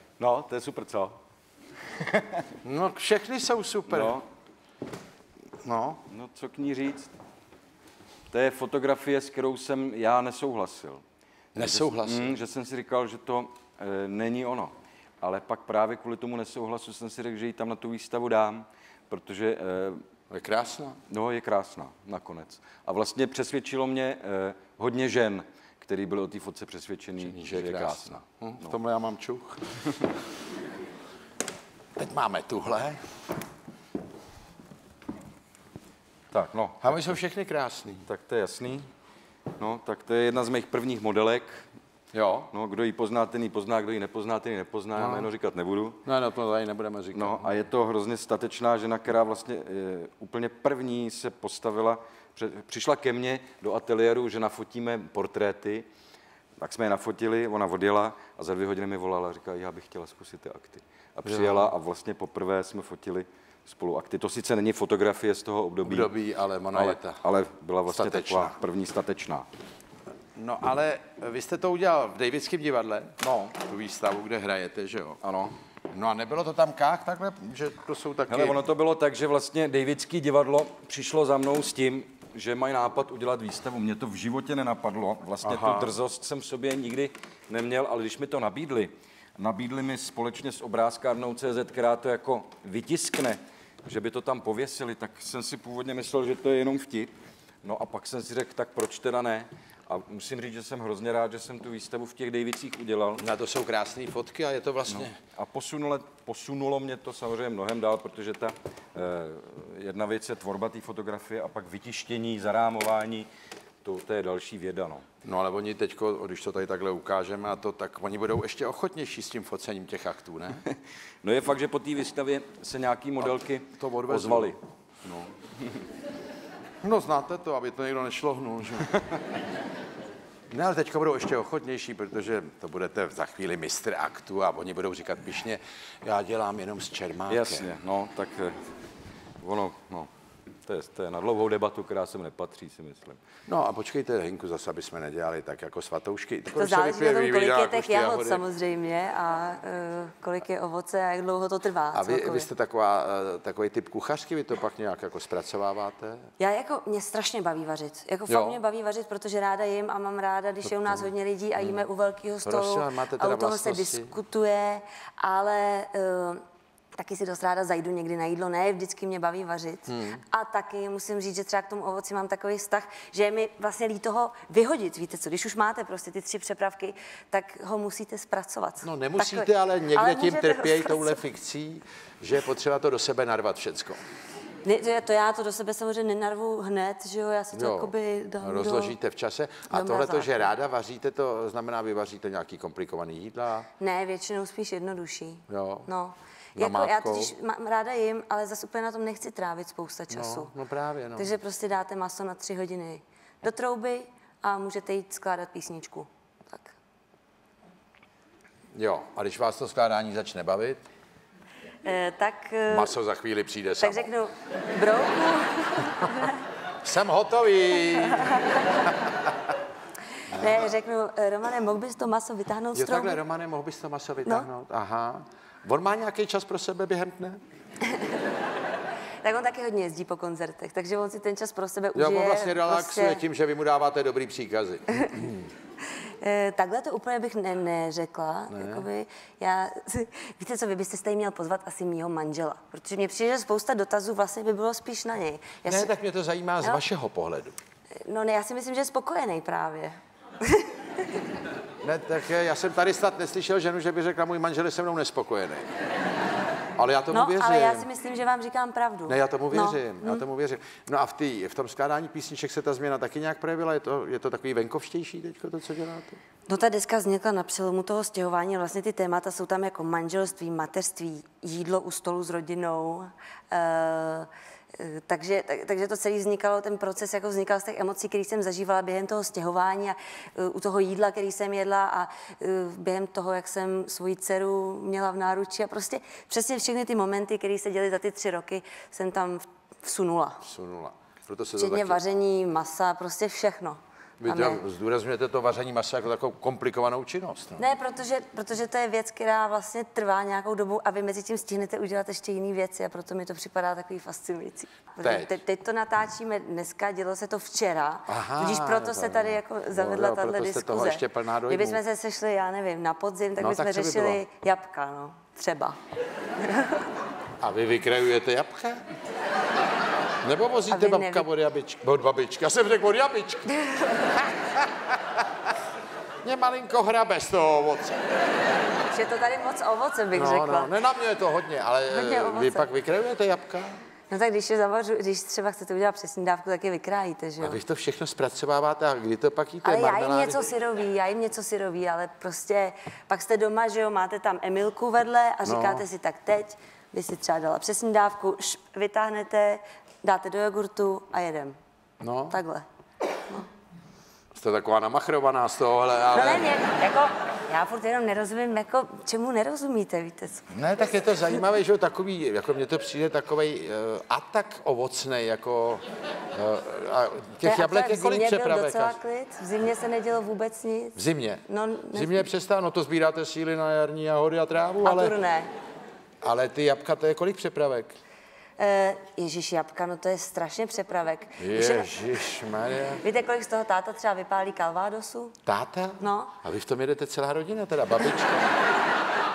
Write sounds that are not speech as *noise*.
No, to je super, co? *laughs* No všechny jsou super. No, no. no, co k ní říct? To je fotografie, s kterou jsem já nesouhlasil. Nesouhlasil. Že, mm, že jsem si říkal, že to e, není ono. Ale pak právě kvůli tomu nesouhlasu jsem si řekl, že ji tam na tu výstavu dám, protože e, Je krásná. no, je krásná nakonec. A vlastně přesvědčilo mě e, hodně žen, který byli o té fotce přesvědčený, že je krásná. Hm, v tomhle já mám čuch. *laughs* Teď máme tuhle. Tak, no, A my jsou všechny krásný. tak to je jasný. No, tak to je jedna z mých prvních modelek. Jo. No, kdo ji pozná, ten ji pozná, kdo ji nepozná, ten ji nepozná, já jméno říkat nebudu. No, no to tady nebudeme říkat. No a je to hrozně statečná žena, která vlastně e, úplně první se postavila, přišla ke mně do ateliéru, že nafotíme portréty, tak jsme je nafotili, ona odjela a za dvě hodiny mi volala a říkala, já bych chtěla zkusit ty akty. A přijela a vlastně poprvé jsme fotili spolu akty. To sice není fotografie z toho období, Období, ale ona ale, je ta. ale byla vlastně statečná. taková první statečná. No ale vy jste to udělal v Davidském divadle, no, tu výstavu, kde hrajete, že jo? Ano. No a nebylo to tam kách takhle, že to jsou taky... Hele, ono to bylo tak, že vlastně Davidský divadlo přišlo za mnou s tím, že mají nápad udělat výstavu. Mě to v životě nenapadlo. Vlastně Aha. tu drzost jsem v sobě nikdy neměl, ale když mi to nabídli, nabídli mi společně s obrázkárnou CZ, která to jako vytiskne, že by to tam pověsili, tak jsem si původně myslel, že to je jenom vtip. No a pak jsem si řekl, tak proč teda ne? A musím říct, že jsem hrozně rád, že jsem tu výstavu v těch Davicích udělal. Na to jsou krásné fotky a je to vlastně... No. A posunulo, posunulo mě to samozřejmě mnohem dál, protože ta eh, jedna věc je tvorba té fotografie a pak vytištění, zarámování, to, to je další věda. No. No ale oni teď, když to tady takhle ukážeme a to, tak oni budou ještě ochotnější s tím focením těch aktů, ne? *laughs* no je fakt, že po té výstavě se nějaký modelky to odvezou. ozvaly. No. *laughs* no znáte to, aby to někdo nešlohnul, že? *laughs* Ne, ale teďka budou ještě ochotnější, protože to budete za chvíli mistr aktu a oni budou říkat pišně, já dělám jenom s čermákem. Jasně, no, tak eh, ono, no, to je, to je na dlouhou debatu, která sem nepatří, si myslím. No a počkejte, Hinku, zase, aby jsme nedělali tak jako svatoušky. To záleží na tom, kolik je těch jahod samozřejmě a uh, kolik je ovoce a jak dlouho to trvá. A vy, celkově. vy jste taková, eh, takový typ kuchařky, vy to pak nějak jako zpracováváte? Já jako, mě strašně baví vařit. Jako Jo. fakt mě baví vařit, protože ráda jim a mám ráda, když je u nás hodně lidí a jíme u velkého stolu Prosím, a u toho se diskutuje, ale uh, taky si dost ráda zajdu někdy na jídlo, ne, vždycky mě baví vařit. Hmm. A taky musím říct, že třeba k tomu ovoci mám takový vztah, že je mi vlastně líto ho vyhodit, víte co, když už máte prostě ty tři přepravky, tak ho musíte zpracovat. No nemusíte, Takový- ale někde ale tím trpějí touhle fikcí, že je potřeba to do sebe narvat všecko. Ne, to, já- to já to do sebe samozřejmě nenarvu hned, že jo, já si to jakoby dám do- rozložíte v čase. A do tohle, že mrazáku. ráda vaříte, to znamená, vy vaříte nějaký komplikovaný jídla? Ne, většinou spíš jednodušší. Jo. No. Jako já totiž mám, ráda jim, ale zase úplně na tom nechci trávit spousta času. No, no právě, no. Takže prostě dáte maso na tři hodiny do trouby a můžete jít skládat písničku. Tak. Jo, a když vás to skládání začne bavit, E, tak, e, maso za chvíli přijde tak samo. řeknu, brouku, *laughs* Jsem hotový. *laughs* ne, řeknu, e, Romane, mohl bys to maso vytáhnout z Jo, trouby? takhle, Romane, mohl bys to maso No. vytáhnout? Aha. On má nějaký čas pro sebe během dne? *laughs* Tak on taky hodně jezdí po koncertech, takže on si ten čas pro sebe užije. Jo, on vlastně relaxuje prostě- tím, že vy mu dáváte dobrý příkazy. *laughs* Eh, takhle to úplně bych ne, neřekla. Ne. Jakoby, já, víte co, vy byste tady měl pozvat asi mýho manžela, protože mně přijde, že spousta dotazů vlastně by bylo spíš na něj. Já Ne, si, tak mě to zajímá z Jo. vašeho pohledu. No ne, já si myslím, že je spokojený právě. *laughs* Ne, tak eh, já jsem tady snad neslyšel ženu, že by řekla, můj manžel je se mnou nespokojený. Ale já tomu No, věřím. ale já si myslím, že vám říkám pravdu. Ne, já tomu No, věřím, já tomu věřím. No a v, tý, v tom skládání písniček se ta změna taky nějak projevila? Je to, je to takový venkovštější teď, to, co děláte? No ta deska vznikla na přelomu toho stěhování. Vlastně ty témata jsou tam jako manželství, mateřství, jídlo u stolu s rodinou. Uh, takže, tak, takže to celé vznikalo, ten proces jako vznikal z těch emocí, které jsem zažívala během toho stěhování a uh, u toho jídla, který jsem jedla a uh, během toho, jak jsem svoji dceru měla v náruči a prostě přesně všechny ty momenty, které se děly za ty tři roky, jsem tam vsunula. Sunula. Proto se to Včetně taky... vaření, masa, prostě všechno. Vy Tam zdůrazňujete to vaření masa jako takovou komplikovanou činnost. No. Ne, protože, protože to je věc, která vlastně trvá nějakou dobu a vy mezi tím stihnete udělat ještě jiné věci a proto mi to připadá takový fascinující. Teď. Teď, teď to natáčíme dneska, dělo se to včera, Aha, tudíž proto se tady jako zavedla jo, tahle toho diskuze. ještě plná dojmů. Kdybychom se sešli, já nevím, na podzim, tak No, bychom tak by řešili bylo? jabka, no, třeba. A vy vykrajujete jabka? Nebo A vozíte babka nevy- od jabičky? Od babičky. Já jsem řekl od jabičky. *laughs* Mě malinko hrabe z toho ovoce. Už je to tady moc ovoce, bych No, řekla. no, ne na mě je to hodně, ale Hodně eh, vy pak vykrajujete jabka? No tak když je zavařu, když třeba chcete udělat přesný dávku, tak je vykrájíte, že A jo? vy to všechno zpracováváte a kdy to pak jíte? Ale já jim Marmelády? něco syrový, já jim něco syrový, ale prostě pak jste doma, že jo, máte tam Emilku vedle a No. říkáte si tak teď, by si třeba dala přesný dávku, šp, vytáhnete, dáte do jogurtu a jedem. No, Takhle. jste taková namachrovaná z tohohle, ale... No ne, mě, jako, já furt jenom nerozumím, jako, čemu nerozumíte, víte co? Ne, tak je to zajímavé, že jo, takový, jako mně to přijde takový uh, atak ovocnej, jako uh, a těch jablek je v kolik byl přepravek? docela klid, v zimě se nedělo vůbec nic. V zimě? No, ne- v zimě přestá, no to sbíráte síly na jarní jahody a trávu, A ale, turné. ale ty jabka, to je kolik přepravek? Eh, Ježíš, jabka, no to je strašně přepravek. Ježíš Maria. Víte, kolik z toho táta třeba vypálí kalvádosu? Táta? No. A vy v tom jedete celá rodina, teda babička?